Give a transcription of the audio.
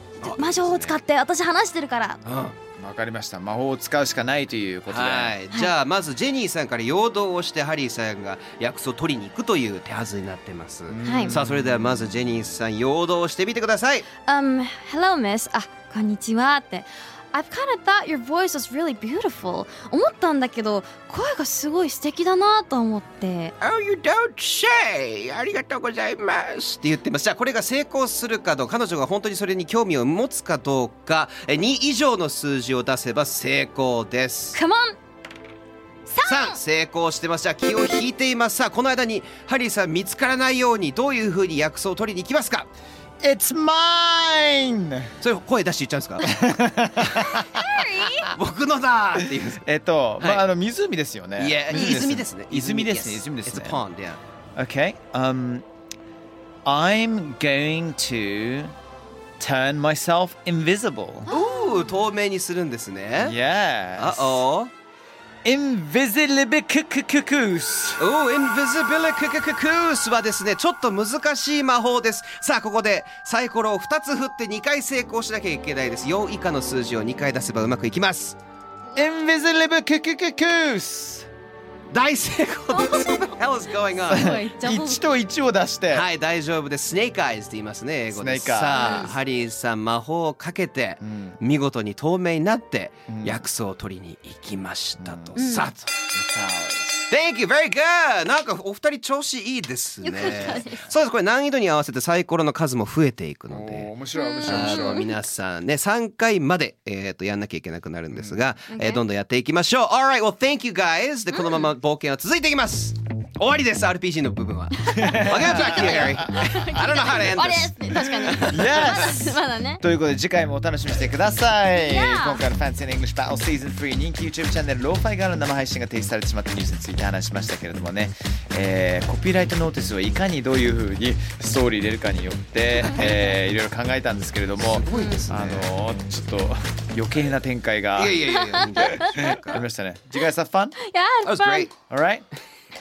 魔女を使って私話してるから。うんはわかりました。魔法を使うしかないということで。い。じゃあ、まずジェニーさんから陽動をして、ハリーさんが薬草を取りに行くという手はずになってます。はい。さあ、それではまずジェニーさん、陽動してみてください。 Um, hello, miss. あ、こんにちはって。I've kind of thought your voice was really beautiful. 思ったんだけど、声がすごい素敵だなと思って。 Oh, you don't say! ありがとうございますって言ってます。じゃあ、これが成功するかどうか、彼女が本当にそれに興味を持つかどうか、え2以上の数字を出せば成功です。 Come on! 3! 成功してます。じゃあ、気を引いています。さあ、この間にハリーさん見つからないように、どういうふうに薬草を取りに行きますか It's mine! それ、声出して言っちゃうんですか僕のだーって言うんです。えっと、まはいああの湖ですよね。いや、泉ですね。泉ですね。泉ですね It's a。pond, yeah. Okay. Um, I'm going to turn myself invisible. おー透明にするんですね。あ Yes. お Invisibilicucucucus. おお、インビジビリククククースはですね、ちょっと難しい魔法です。さあ、ここでサイコロを2つ振って2回成功しなきゃいけないです。4以下の数字を2回出せばうまくいきます。 Invisibilicucucucus. 大成功です。What the hell is going on? 1と1を出して。はい、大丈夫です。スネークアイズって言いますね、英語で。スネークアイズさあ、ハリーさん、魔法をかけて、ん見事に透明になって、ん薬草を取りに行きましたと。んさあ、Thank you, very good! なんかお二人調子いいですね。そうです、これ難易度に合わせてサイコロの数も増えていくので。Oh, 面白い面あの皆さんね3回まで、えー、とやんなきゃいけなくなるんですが、えーどんどんやっていきましょう Alright well thank you guys でこのまま冒険は続いていきます、終わりです RPG の部分は Okay back to you Harry I don't know how to あ end れ this 確かに。 Yes! まだね。ということで次回もお楽しみにしてください、今回の Fancy in English Battle Season 3人気 YouTube チャンネルローファイガーの生配信が停止されてしまったニュースについて話しましたけれどもね、えーコピーライトノーティスをいかにどういうふうにストーリー入れるかによって、えーいろいろ考えたんですけれどもすごいですねあのーちょっと余計な展開がいあやいやいやいやいいんじゃないですかりましたね Did you guys have fun? Yeah, That was fun. great Alright?